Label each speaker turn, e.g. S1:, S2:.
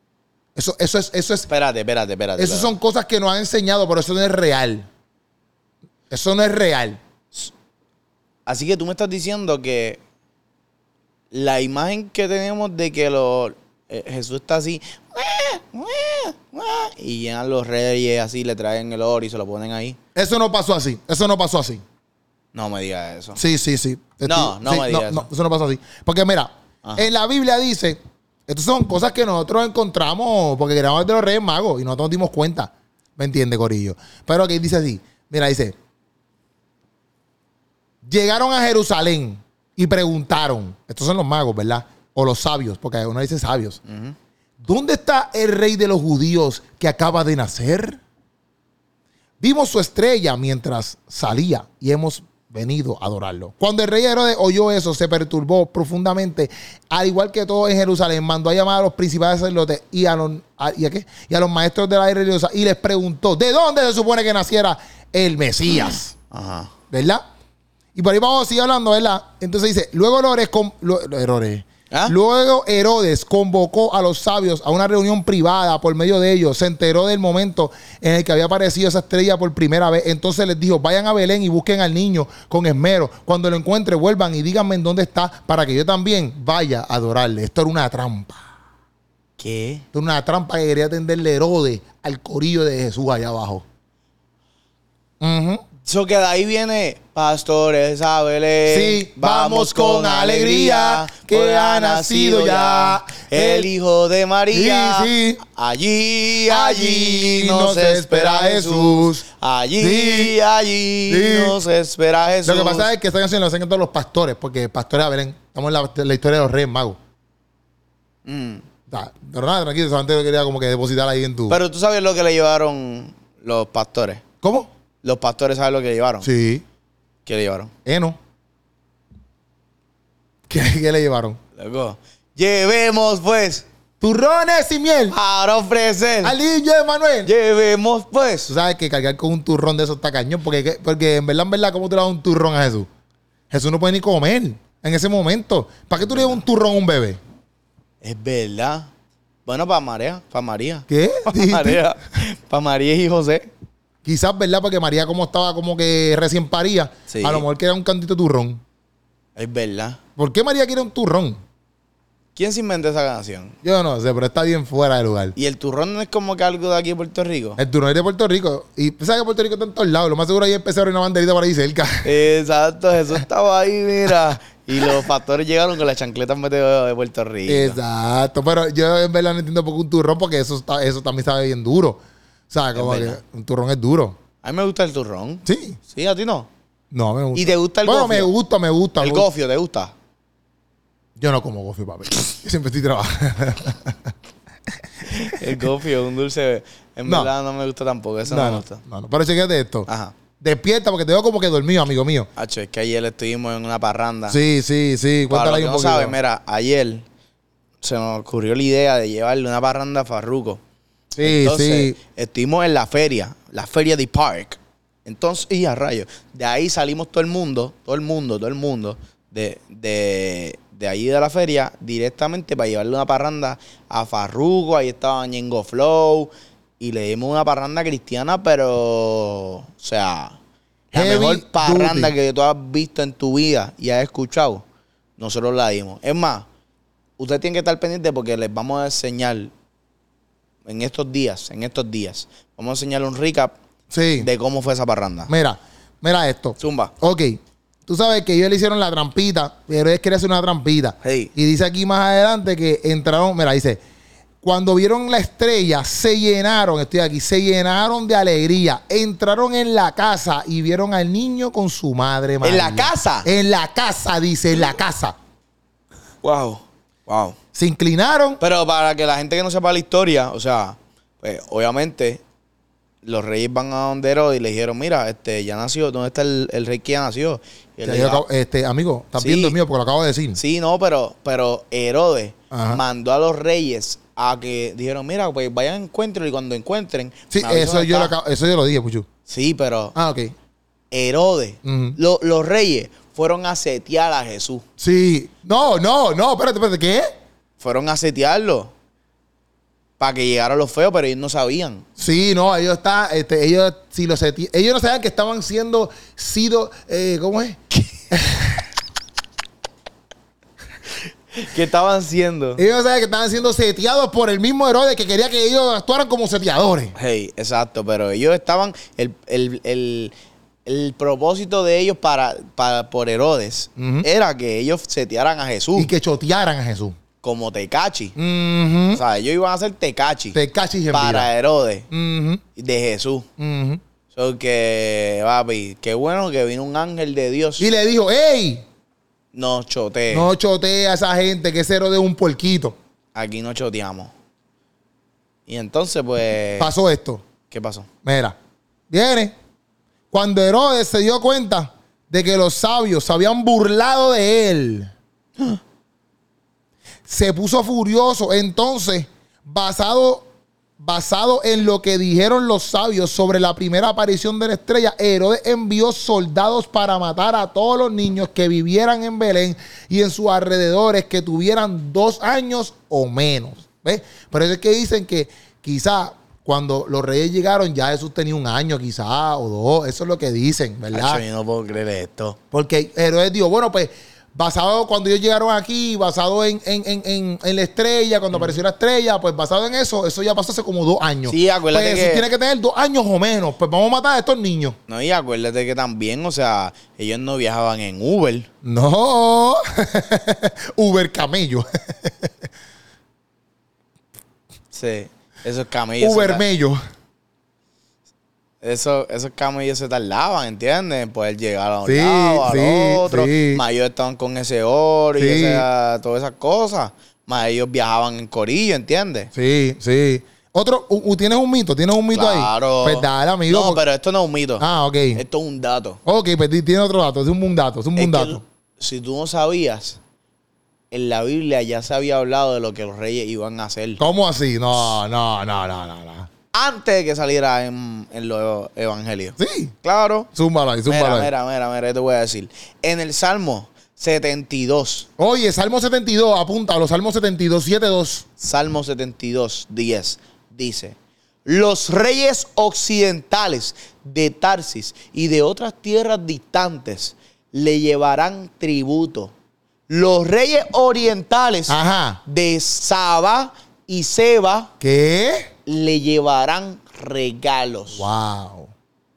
S1: Eso, eso es, eso es,
S2: Espérate, espérate, espérate.
S1: eso son cosas que nos han enseñado, pero eso no es real. Eso no es real.
S2: Así que tú me estás diciendo que la imagen que tenemos de que lo, eh, Jesús está así "Ué, ué, ué", y llegan los reyes así, le traen el oro y se lo ponen ahí.
S1: Eso no pasó así. Eso no pasó así.
S2: No me digas eso.
S1: Sí, sí, sí.
S2: No, no
S1: Sí,
S2: me digas eso.
S1: eso no pasó así. Porque mira,
S2: Ajá.
S1: en la Biblia dice, estas son cosas que nosotros encontramos porque grabamos de los Reyes Magos y nosotros nos dimos cuenta. ¿Me entiende, Corillo? Pero aquí dice así, mira, dice, llegaron a Jerusalén y preguntaron, estos son los magos, ¿verdad? O los sabios, porque uno dice sabios. ¿Dónde está el rey de los judíos que acaba de nacer? Vimos su estrella mientras salía y hemos venido a adorarlo. Cuando el rey Herodes oyó eso, se perturbó profundamente, al igual que todo en Jerusalén, mandó a llamar a los principales sacerdotes y a los, a- ¿y a qué? Y a los maestros de la ley religiosa y les preguntó, ¿de dónde se supone que naciera el Mesías?
S2: Ajá.
S1: ¿Verdad? Y por ahí vamos a seguir hablando, ¿verdad? Entonces dice, luego Herodes, con- lo- lo- Herodes.
S2: ¿Ah?
S1: Luego Herodes convocó a los sabios a una reunión privada por medio de ellos. Se enteró del momento en el que había aparecido esa estrella por primera vez. Entonces les dijo, vayan a Belén y busquen al niño con esmero. Cuando lo encuentren, vuelvan y díganme en dónde está para que yo también vaya a adorarle. Esto era una trampa.
S2: ¿Qué?
S1: Esto era una trampa que quería tenderle Herodes al corillo de Jesús allá abajo. Ujú.
S2: Eso que de ahí viene, pastores, a Belén.
S1: Sí, vamos con alegría, que
S2: porque
S1: ha nacido ya el-
S2: el hijo de María.
S1: Sí, sí.
S2: Allí, allí nos espera Jesús. Allí,
S1: Sí,
S2: allí
S1: sí.
S2: nos espera Jesús.
S1: Lo que pasa es que esta canción la hacen todos los pastores, porque pastores a Belén. Estamos en la, la historia de los reyes magos.
S2: Mm.
S1: O sea, pero nada, tranquilo, solamente quería como que depositar ahí en tu.
S2: Pero tú sabes lo que le llevaron los pastores.
S1: ¿Cómo?
S2: Los pastores saben lo que le llevaron.
S1: Sí.
S2: ¿Qué le llevaron?
S1: Eno. ¿Qué, qué le llevaron?
S2: Loco. Llevemos pues
S1: Turrones y miel.
S2: para ofrecer.
S1: Al niño de Manuel.
S2: Llevemos
S1: Tú
S2: pues.
S1: sabes que cargar con un turrón de esos está cañón, porque, porque en verdad, en verdad, ¿cómo tú le das un turrón a Jesús? Jesús no puede ni comer en ese momento. ¿Para qué tú le das un turrón a un bebé?
S2: Es verdad. Bueno, para María, para María.
S1: ¿Qué?
S2: Para María. Para María y José.
S1: Quizás, ¿verdad? Porque María, como estaba como que recién paría,
S2: Sí.
S1: a lo mejor quería un cantito de turrón.
S2: Es verdad.
S1: ¿Por qué María quiere un turrón?
S2: ¿Quién se inventó esa canción?
S1: Yo no sé, pero está bien fuera de lugar.
S2: Y el turrón no es como que algo de aquí de Puerto Rico.
S1: El turrón es de Puerto Rico. Y tú sabes que Puerto Rico está en todos lados. Lo más seguro ahí empezó a abrir una banderita por ahí cerca.
S2: Exacto, Jesús estaba ahí, mira. Y los pastores llegaron con las chancletas meteoras de Puerto Rico.
S1: Exacto. Pero yo en verdad no entiendo por qué un turrón, porque eso, está, eso también sabe bien duro. O sea, como que
S2: verdad.
S1: un turrón es duro.
S2: A mí me gusta el turrón.
S1: Sí.
S2: Sí, a ti no.
S1: No, me gusta.
S2: ¿Y te gusta el
S1: Bueno,
S2: gofio?
S1: me gusta, me gusta.
S2: El
S1: me gusta.
S2: gofio, ¿te gusta?
S1: Yo no como gofio, papi. Yo siempre estoy trabajando.
S2: El gofio es un dulce. En
S1: No.
S2: verdad no me gusta tampoco, eso no, me
S1: no,
S2: gusta.
S1: no, no. Pero chequete esto.
S2: Ajá.
S1: Despierta, porque te veo como que dormido, amigo mío.
S2: Hacho, es que ayer estuvimos en una parranda.
S1: Sí, sí, sí. Cuéntale
S2: Para los
S1: ahí
S2: que
S1: un
S2: no
S1: poquito.
S2: saben, mira, ayer se nos ocurrió la idea de llevarle una parranda a Farruco.
S1: Sí, sí.
S2: Entonces, estuvimos en la feria, la feria de Park. Entonces, y a rayos, de ahí salimos todo el mundo, todo el mundo, todo el mundo, de, de, de allí de la feria, directamente para llevarle una parranda a Farrugo, ahí estaba Ñengo Flow, y le dimos una parranda cristiana, pero, o sea, la
S1: Heavy
S2: mejor parranda
S1: duty.
S2: que tú has visto en tu vida y has escuchado, nosotros la dimos. Es más, ustedes tienen que estar pendientes porque les vamos a enseñar en estos días, en estos días, vamos a enseñarle un recap
S1: Sí.
S2: de cómo fue esa parranda.
S1: Mira, mira esto.
S2: Zumba.
S1: Ok. Tú sabes que ellos le hicieron la trampita, pero ellos querían hacer una trampita.
S2: Sí.
S1: Y dice aquí más adelante que entraron, mira, dice, cuando vieron la estrella, se llenaron, estoy aquí, se llenaron de alegría. Entraron en la casa y vieron al niño con su madre. María.
S2: la casa?
S1: En la casa, dice, en la casa.
S2: Wow. Wow.
S1: Se inclinaron.
S2: Pero para que la gente que no sepa la historia, o sea, pues obviamente los reyes van a donde Herodes y le dijeron, mira, este, ya nació, ¿dónde está el, el rey que ya nació? Y él
S1: Ya
S2: le
S1: yo
S2: dijo,
S1: acabo- este, amigo, estás
S2: Sí.
S1: viendo el mío porque lo acabo de decir.
S2: Sí, no, pero, pero Herodes
S1: Ajá.
S2: mandó a los reyes a que dijeron, mira, pues vayan a encuentro y cuando encuentren.
S1: Sí,
S2: me avisan
S1: eso
S2: dónde
S1: yo, lo
S2: está".
S1: acabo- eso yo lo dije, Puchu.
S2: Sí, pero
S1: Ah, ok.
S2: Herodes,
S1: Ujú.
S2: lo- los reyes fueron a setear a Jesús.
S1: Sí. No, no, no, espérate, espérate, ¿qué?
S2: Fueron a setearlo para que llegaran los feos, pero ellos no sabían.
S1: Sí, no, ellos está, este, ellos, si los seti- ellos no sabían que estaban siendo sido, eh, ¿cómo es?
S2: ¿Qué estaban haciendo?
S1: Ellos no sabían que estaban siendo seteados por el mismo Herodes que quería que ellos actuaran como seteadores.
S2: Hey, exacto, pero ellos estaban. El, el- el- el propósito de ellos para, para- por Herodes
S1: Ujú.
S2: era que ellos setearan a Jesús
S1: Y que chotearan a Jesús.
S2: como Tecachi. O
S1: Ujú.
S2: sea, ellos iban a ser tecachi
S1: Te cachis en vida.
S2: para Herodes
S1: Ujú,
S2: de Jesús.
S1: ujú.
S2: So que, papi, qué bueno que vino un ángel de Dios.
S1: Y le dijo, hey,
S2: No chotee.
S1: no chotea a esa gente que ese Herodes es un puerquito.
S2: Aquí no choteamos. Y entonces, pues,
S1: Pasó esto.
S2: ¿qué pasó?
S1: Mira, viene. Cuando Herodes se dio cuenta de que los sabios se habían burlado de él, se puso furioso. Entonces, basado, basado en lo que dijeron los sabios sobre la primera aparición de la estrella, Herodes envió soldados para matar a todos los niños que vivieran en Belén y en sus alrededores que tuvieran dos años o menos. ¿Ves? Por eso es que dicen que quizá cuando los reyes llegaron ya Jesús tenía un año quizá o dos. Eso es lo que dicen, ¿verdad?
S2: Acho, yo no puedo creer esto.
S1: Porque Herodes dijo, bueno, pues basado cuando ellos llegaron aquí, basado en, en- en- en- en la estrella, cuando apareció la estrella, pues basado en eso, eso ya pasó hace como dos años.
S2: Sí, acuérdate
S1: Pues
S2: que-
S1: Jesús tiene que tener dos años o menos. Pues vamos a matar a estos niños.
S2: No, y acuérdate que también, o sea, ellos no viajaban en Uber.
S1: No. Uber camello.
S2: Sí. Esos camellos. se
S1: Uber
S2: tar-
S1: mello.
S2: esos, esos camellos se tardaban, ¿entiendes? En poder llegar a un
S1: Sí,
S2: lado, al
S1: sí,
S2: otro.
S1: sí.
S2: Más ellos estaban con ese oro
S1: Sí.
S2: y esa- todas esas cosas. Más ellos viajaban en corillo, ¿entiendes?
S1: Sí, sí. Otro, u- u- tienes un mito, tienes un mito
S2: Claro.
S1: ahí. Pues dale, amigo.
S2: No,
S1: porque-
S2: pero esto no es un mito.
S1: Ah, ok.
S2: Esto es un dato.
S1: Ok, pues di- tiene otro dato, es un dato, es un
S2: Es que
S1: dato.
S2: si tú no sabías, en la Biblia ya se había hablado de lo que los reyes iban a hacer.
S1: ¿Cómo así? No, no, no, no, no, no.
S2: Antes de que saliera en, en los evangelios.
S1: Sí.
S2: Claro.
S1: Zúmbalo ahí, zúmbalo
S2: Mira,
S1: ahí.
S2: mira, mira, mira, te voy a decir. En el Salmo 72,
S1: Oye, Salmo 72, apúntalo, Salmo 72, 72.
S2: Salmo 72, 10, dice, los reyes occidentales de Tarsis y de otras tierras distantes le llevarán tributo. Los reyes orientales
S1: Ajá.
S2: de Saba y Seba
S1: ¿Qué?
S2: le llevarán regalos.
S1: Wow.